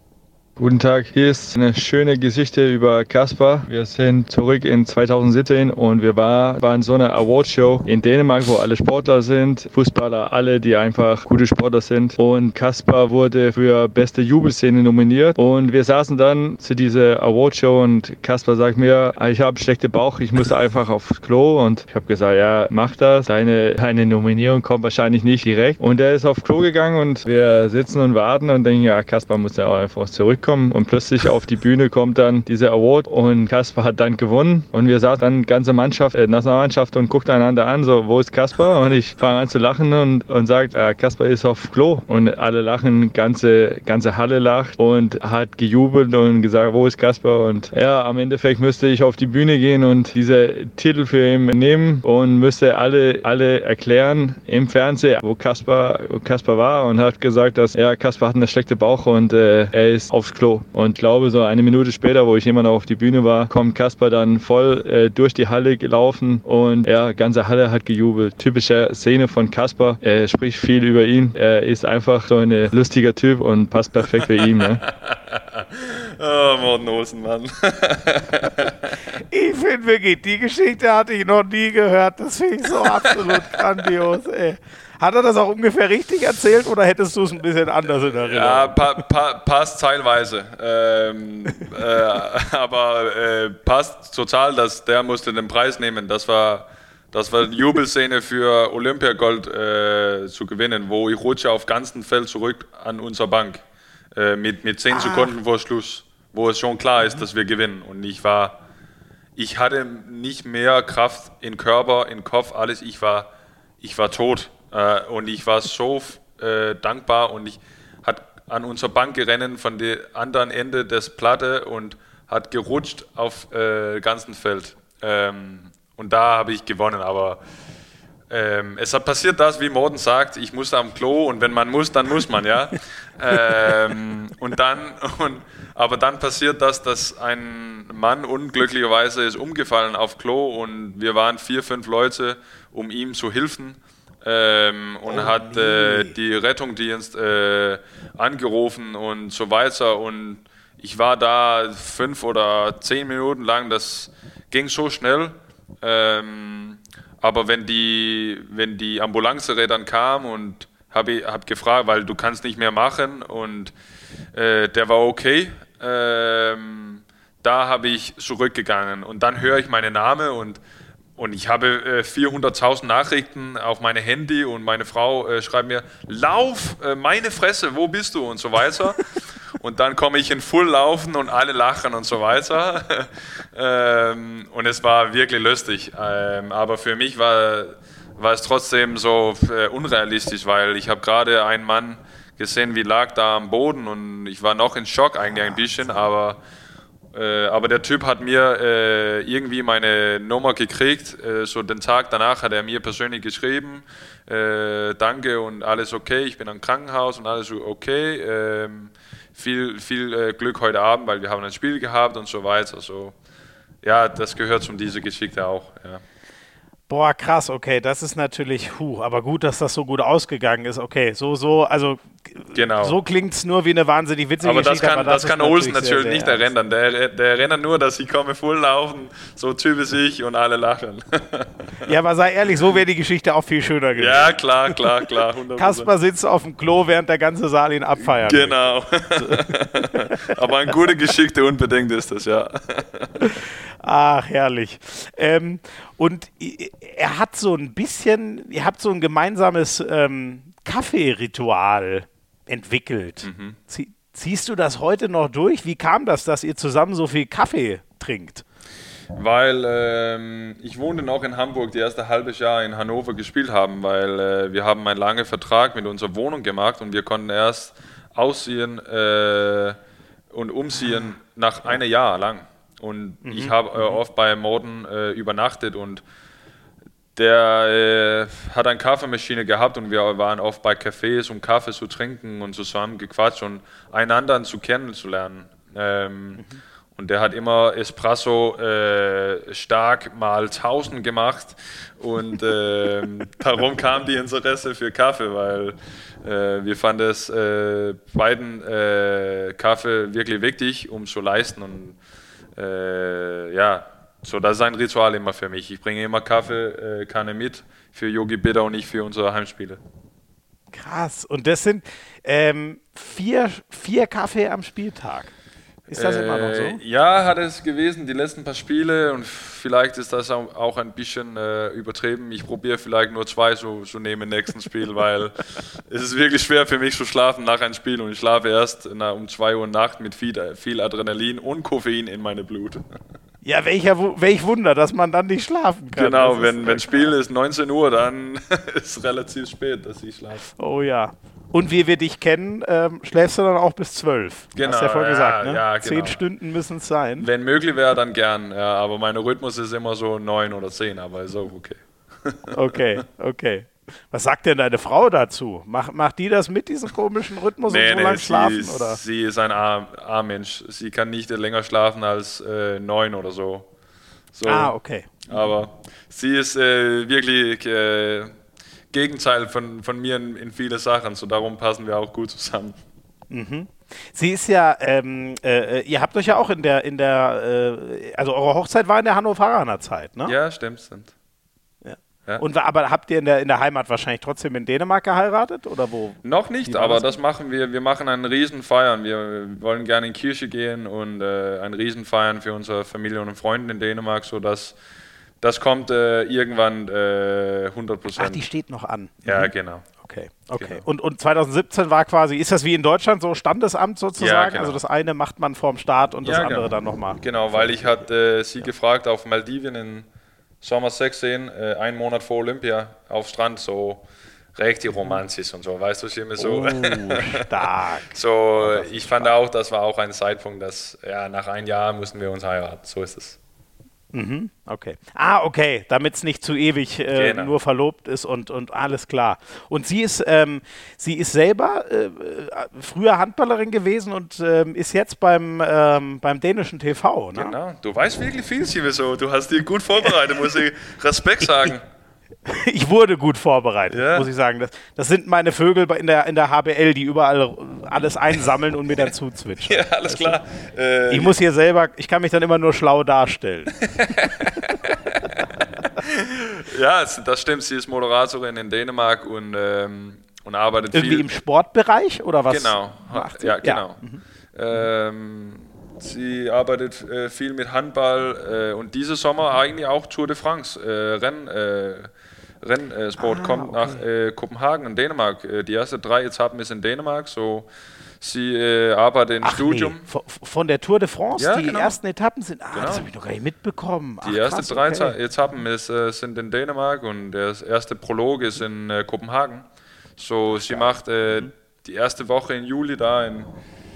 Guten Tag, hier ist eine schöne Geschichte über Kaspar. Wir sind zurück in 2017 und wir war, waren so eine Awardshow in Dänemark, wo alle Sportler sind, Fußballer, alle, die einfach gute Sportler sind. Und Kaspar wurde für beste Jubelszene nominiert und wir saßen dann zu dieser Awardshow und Kaspar sagt mir, ich habe schlechte Bauch, ich muss einfach aufs Klo und ich habe gesagt, ja, mach das. Deine, deine Nominierung kommt wahrscheinlich nicht direkt. Und er ist aufs Klo gegangen und wir sitzen und warten und denken, ja, Kaspar muss ja auch einfach zurück zurückkommen und plötzlich auf die Bühne kommt dann dieser Award und Kaspar hat dann gewonnen und wir saßen dann ganze Mannschaft, äh, Nationalmannschaft und guckten einander an, so, wo ist Kaspar? Und ich fange an zu lachen und, und sagt, äh, Kaspar ist auf Klo und alle lachen, ganze, ganze Halle lacht und hat gejubelt und gesagt, wo ist Kaspar? Und ja, am Endeffekt müsste ich auf die Bühne gehen und diese Titel für ihn nehmen und müsste alle, alle erklären im Fernsehen, wo Kaspar, wo Kaspar war und hat gesagt, dass ja, Kaspar hat eine schlechte Bauch und äh, er ist aufs Klo. Und ich glaube, so eine Minute später, wo ich immer noch auf die Bühne war, kommt Kasper dann voll äh, durch die Halle gelaufen und ja, ganze Halle hat gejubelt. Typische Szene von Kasper. Er spricht viel über ihn. Er ist einfach so ein lustiger Typ und passt perfekt für ihn. Ne? oh, Morten Olsen, ich finde wirklich, die Geschichte hatte ich noch nie gehört. Das finde ich so absolut grandios, ey. Hat er das auch ungefähr richtig erzählt oder hättest du es ein bisschen anders in Erinnerung? Ja, pa pa passt teilweise. Ähm, äh, aber äh, passt total, dass der musste den Preis nehmen. Das war, das war eine Jubelszene für Olympiagold äh, zu gewinnen, wo ich rutsche auf ganzen Feld zurück an unserer Bank äh, mit, mit zehn ah. Sekunden vor Schluss, wo es schon klar ist, dass wir gewinnen. Und ich war, ich hatte nicht mehr Kraft in Körper, in Kopf, alles. Ich war, ich war tot. Äh, und ich war so äh, dankbar und ich hat an unserer Bank gerennen von dem anderen Ende des Platte und hat gerutscht auf äh, ganzen Feld. Ähm, und da habe ich gewonnen, aber ähm, es hat passiert das, wie Morten sagt, ich musste am Klo und wenn man muss, dann muss man, ja. ähm, und dann, und, aber dann passiert das, dass ein Mann unglücklicherweise ist umgefallen auf Klo und wir waren vier, fünf Leute, um ihm zu helfen ähm, und oh, hat äh, die Rettungsdienst äh, angerufen und so weiter. Und ich war da fünf oder zehn Minuten lang. Das ging so schnell. Ähm, aber wenn die, wenn die Ambulanze dann kam und habe hab gefragt, weil du kannst nicht mehr machen und äh, der war okay. Ähm, da habe ich zurückgegangen und dann höre ich meinen Namen und und ich habe äh, 400.000 Nachrichten auf meine Handy und meine Frau äh, schreibt mir, lauf, äh, meine Fresse, wo bist du und so weiter. und dann komme ich in Full laufen und alle lachen und so weiter. ähm, und es war wirklich lustig. Ähm, aber für mich war, war es trotzdem so äh, unrealistisch, weil ich habe gerade einen Mann gesehen, wie lag da am Boden und ich war noch in Schock eigentlich ein bisschen, aber äh, aber der Typ hat mir äh, irgendwie meine Nummer gekriegt. Äh, so den Tag danach hat er mir persönlich geschrieben, äh, danke und alles okay, ich bin am Krankenhaus und alles okay. Ähm, viel viel äh, Glück heute Abend, weil wir haben ein Spiel gehabt und so weiter. So, ja, das gehört zu dieser Geschichte auch. Ja. Boah, krass, okay, das ist natürlich, huh, aber gut, dass das so gut ausgegangen ist. Okay, so, so, also genau. so klingt es nur wie eine wahnsinnig witzige aber Geschichte. Das kann, aber das, das kann Olsen natürlich, natürlich nicht erinnern. Der, der erinnert nur, dass ich komme voll laufen, so typisch ich und alle lachen. ja, aber sei ehrlich, so wäre die Geschichte auch viel schöner gewesen. Ja, klar, klar, klar. 100%. Kasper sitzt auf dem Klo, während der ganze Saal ihn abfeiert. Genau. aber eine gute Geschichte unbedingt ist das, ja. Ach, herrlich. Ähm, und er hat so ein bisschen, ihr habt so ein gemeinsames ähm, Kaffeeritual entwickelt. Mhm. Zie ziehst du das heute noch durch? Wie kam das, dass ihr zusammen so viel Kaffee trinkt? Weil ähm, ich wohnte noch in Hamburg, die erste halbes Jahr in Hannover gespielt haben, weil äh, wir haben einen langen Vertrag mit unserer Wohnung gemacht und wir konnten erst ausziehen äh, und umziehen nach einem Jahr lang. Und mhm. ich habe äh, mhm. oft bei Morden äh, übernachtet und der äh, hat eine Kaffeemaschine gehabt und wir waren oft bei Cafés, um Kaffee zu trinken und zusammen gequatscht und einander zu kennenzulernen. Ähm, mhm. Und der hat immer Espresso äh, stark mal 1000 gemacht. Und äh, darum kam die Interesse für Kaffee, weil äh, wir fanden es äh, beiden äh, Kaffee wirklich wichtig, um zu leisten. Und äh, ja, so das ist ein Ritual immer für mich. Ich bringe immer Kaffeekanne mit für Yogi Bitter und nicht für unsere Heimspiele. Krass. Und das sind ähm, vier, vier Kaffee am Spieltag. Ist das äh, immer noch so? Ja, hat es gewesen, die letzten paar Spiele und vielleicht ist das auch ein bisschen äh, übertrieben. Ich probiere vielleicht nur zwei zu, zu nehmen im nächsten Spiel, weil es ist wirklich schwer für mich zu schlafen nach einem Spiel und ich schlafe erst na, um zwei Uhr Nacht mit viel, viel Adrenalin und Koffein in meine Blut. Ja, welcher, welch Wunder, dass man dann nicht schlafen kann. Genau, wenn, wenn Spiel ist 19 Uhr, dann ist es relativ spät, dass ich schlafe. Oh ja. Und wie wir dich kennen, ähm, schläfst du dann auch bis zwölf. Genau. Hast du ja vorhin ja, gesagt, ne? Ja, genau. Zehn Stunden müssen es sein. Wenn möglich wäre, dann gern. Ja, aber mein Rhythmus ist immer so neun oder zehn, aber ist auch okay. okay, okay. Was sagt denn deine Frau dazu? Mach, macht die das mit, diesem komischen Rhythmus nee, und so nee, lange schlafen? Ist, oder? Sie ist ein A-Mensch. Sie kann nicht länger schlafen als äh, neun oder so. so. Ah, okay. Aber sie ist äh, wirklich äh, Gegenteil von, von mir in, in viele Sachen. So darum passen wir auch gut zusammen. Mhm. Sie ist ja, ähm, äh, ihr habt euch ja auch in der, in der, äh, also eure Hochzeit war in der Hannoveraner Zeit, ne? Ja, stimmt, stimmt. Ja. ja. Und aber habt ihr in der, in der Heimat wahrscheinlich trotzdem in Dänemark geheiratet oder wo? Noch nicht, aber das, machen wir. Wir machen einen Riesenfeiern. Wir wollen gerne in die Kirche gehen und äh, ein Riesenfeiern für unsere Familie und Freunde in Dänemark, sodass das kommt äh, irgendwann äh, 100 Prozent. Ach, die steht noch an. Ja, mhm. genau. Okay, okay. Genau. Und, und 2017 war quasi, ist das wie in Deutschland so Standesamt sozusagen? Ja, genau. Also das eine macht man vorm Start und das ja, andere genau. dann nochmal. Genau, weil ich hatte äh, sie gefragt auf Maldivien in Sommer 16, äh, einen Monat vor Olympia, auf Strand, so recht die Romanzis und so, weißt du, ich immer so. Oh, stark. so, ich fand auch, das war auch ein Zeitpunkt, dass, ja, nach einem Jahr mussten wir uns heiraten, so ist es. Mhm, okay. Ah, okay, damit es nicht zu ewig äh, genau. nur verlobt ist und, und alles klar. Und sie ist, ähm, sie ist selber äh, früher Handballerin gewesen und ähm, ist jetzt beim, ähm, beim dänischen TV. Ne? Genau, du weißt wirklich viel, so. Du hast dich gut vorbereitet, muss ich Respekt sagen. ich wurde gut vorbereitet, ja. muss ich sagen. Das, das, sind meine Vögel in der, in der HBL, die überall alles einsammeln und mir dann zuzwitschern. Ja, alles klar. Äh, ich muss hier selber, ich kann mich dann immer nur schlau darstellen. ja, das stimmt. Sie ist Moderatorin in Dänemark und, ähm, und arbeitet Irgendwie viel. im Sportbereich oder was? Genau. Macht sie? Ja, genau. Ja. Mhm. Ähm, Sie arbeitet äh, viel mit Handball äh, und diese Sommer eigentlich auch Tour de France, äh, Renn, äh, Rennsport ah, kommt okay. nach äh, Kopenhagen in Dänemark. Äh, die ersten drei Etappen ist in Dänemark, so sie arbeitet im Ach Studium. Nee. Von der Tour de France, ja, die genau. ersten Etappen sind, ah, genau. das habe ich noch gar nicht mitbekommen. Ach, die ersten drei okay. Etappen ist, sind in Dänemark und der erste Prolog ist in Kopenhagen. So, sie macht mhm. die erste Woche im Juli da in